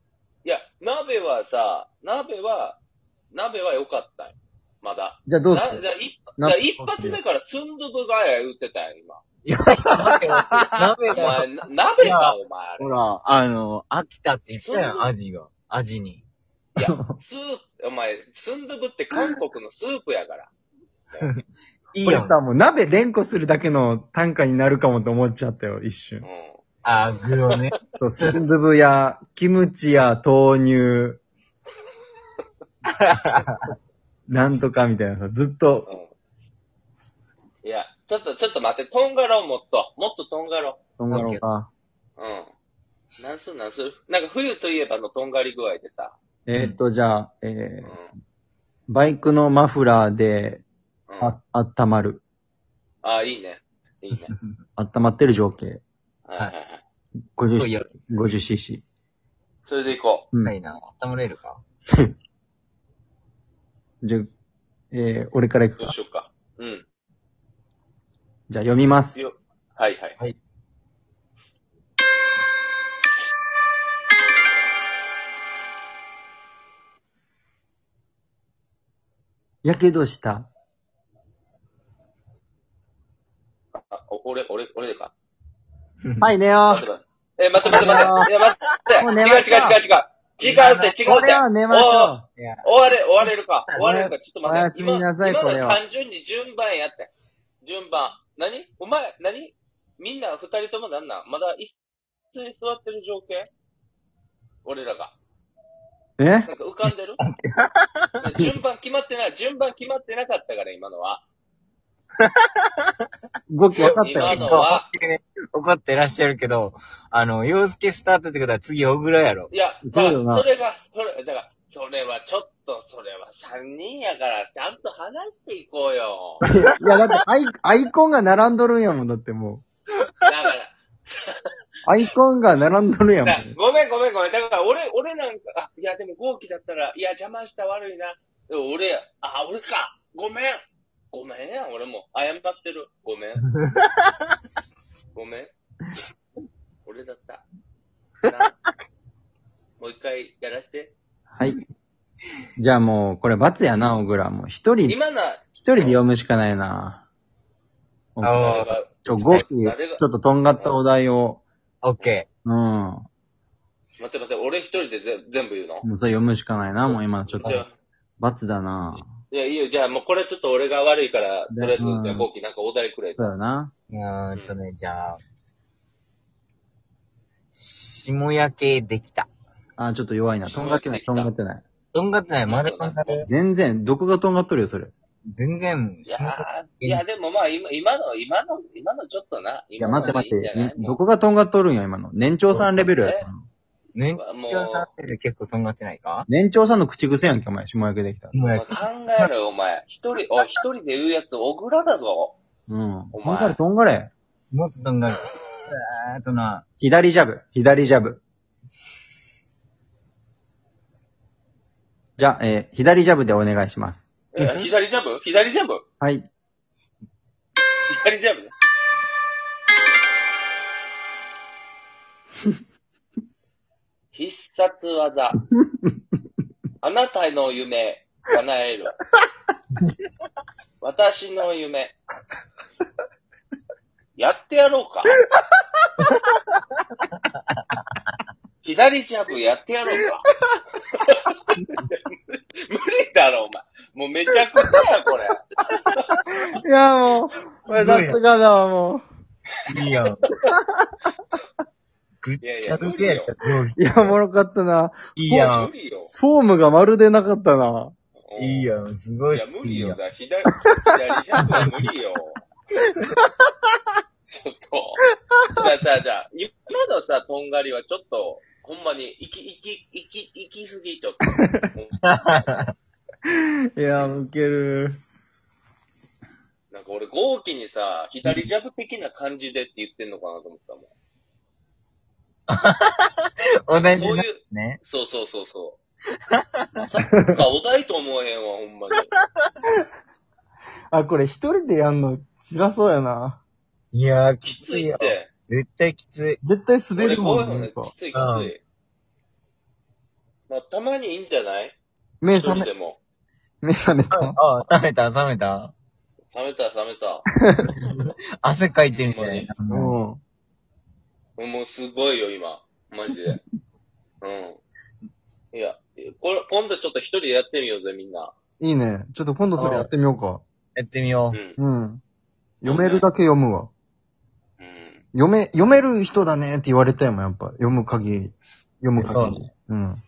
いや、鍋はさ、鍋は、鍋は良かったよ。まだ。じゃあどなうだぞから一だなから一発目からスンドゥブガヤ言ってたよ、今。いや、鍋が、お前、な鍋か、お前、あれほ。ら、あの、飽きたって言ったやん、アジが。アジに。いや、スープ、お前、スンドゥブって韓国のスープやから。いいこれやん。さ、もう鍋連呼するだけの単価になるかもと思っちゃったよ、一う 瞬。ん。あ、具をね。そう、スンズブや、キムチや、豆乳、なんとかみたいなさ、ずっと、うん。いや、ちょっと、ちょっと待って、とんがろう、もっと。もっととんがろとんがろうか。う。うん。なんするなんするなんか冬といえばのとんがり具合でさ。えーっと、じゃあ、えうーん。バイクのマフラーで、うん、ああ、温まる。あ、いいね。いい ね。温まってる情景。はいはいはい。いや 50cc。50cc。それでいこうん臭いな。温まれるかじゃあ、えー、俺から行う。くどうか。しようか。うん。じゃあ読みます。よ、はいはい。はいやけどした。あ、お俺、俺、俺でか。はい、寝よ待って待って。え、待って待って待って。いや、待って。 もう寝ましょう違う違う違う違う。違うって、違う。うっこてれ。は寝ましおうょいや、終われ、終われるか。終われるか。ちょっと待って。おやすみなさい今これ今はの単純に順番やって。順番。何お前、何みんな二人ともなんなんまだ椅子に座ってる情景俺らが。う。えなんか浮かん でる順番決まってない。順番決まってなかったから、今のは。動き分かった今よ。のは。怒ってらっしゃるけど、あの、洋介スタートってことは次、小倉やろ。いや、そうよなまあそれが、それ、だから、それはちょっと、それは三人やから、ちゃんと話していこうよ。いや、だってアイアイコンが並んどるんやもん、だってもだから、う。アイコンが並んどるんやもだん。ごめんごめんごめん。だから、俺、俺なんか、あ、いや、でも豪気だったら、いや、邪魔した悪いな。でも俺や、あ、俺か。ごめん。ごめんやん、俺も。謝ってる。ご めん。ごめん。俺 だった。なもう一回やらして。はい。じゃあもう、これ罰やな、小倉。もう一人、一今のは、人で読むしかないな。あ誰がちょ、ゴキ、ちょっととんがったお題を、オッケうん。も待って待って、俺一人でぜ全部言うのうそれ読むしかないな、もう今のちょっとじゃ。あ罰だな。いや、いいよ。じゃあ、もうこれちょっと俺が悪いから、とでりあえず、うんじゃあ、後期なんかお題くれ。そうだな。ー。うーんとね、じゃあ、霜焼けできた。あ、ちょっと弱いな。とんがってない、とんがってない。とんがってない、まだとんがってない。全然、どこがとんがっとるよ、それ。全然、いや霜焼ー、いや、でもまあ、今、今の、今の、今のちょっとな。いいや、待って待って。いんじゃないねどこがとんがっとるんや、今の。年長さんレベルやったの。け、年もう、長さんって結構とんがってないか年長さんの口癖やんけ、お前。下焼けできたの。霜お前焼考えろよ、お前。一人、お、一人で言うやつ、小倉だぞ。うん。おと前んがれ、とんがれ。け。もっととんがる。えーっとな、左ジャブ、左ジャブ。じゃあ、えー左ジャブでお願いします。 え左ジャブ左ジャブはい。左ジ ャブね必殺技。あなたの夢、叶える。私の夢。やってやろうか。左ジャブやってやろう か。無理だろ、お前。もうめちゃくちゃや、これ。いや、もう、れさすがだわ、もい いよ。ぐっちゃぐちゃやった、上う。下。いや、おもろかったな。いいやん無。理よ。フォームがまるでなかったな。いいやん、すごいい。や、無い理いよ。やん。だ左、左ジャンプは無理 よ。ちょっと。じゃあ、じゃあ、じゃあ、今のさ、とんがりはちょっと、ほんまに、行き、行き、行き、行きすぎ、ちょっと。いや、ウケる。なんか俺、豪気にさ、左ジャブ的な感じでって言ってんのかなと思ったもん。同じそうないう、ね。そうそうそうそう。まさか、お題と思えへんわ、ほんまに。あ、これ一人でやんの辛そうやな。いやー、ききつついいっよ。て。絶対きつい。絶対滑俺、るこうもいうんね、のなんかね、き。つい、きつい。うんまあ、たまにいいんじゃない目一覚人め、でも。目覚めた。ああ、冷めた、冷めた。冷めた、冷めた。汗かいてるね。うんうん。もうすごいよ、今。マジで。うん。いや、これ、今度ちょっと一人でやってみようぜ、みんな。いいね。ちょっと今度それやってみようか。やってみようう。ん。うん。読めるだけ読むわ。うん。読め、読める人だねって言われたよもん、やっぱ。読む限り。読む限り。そううん。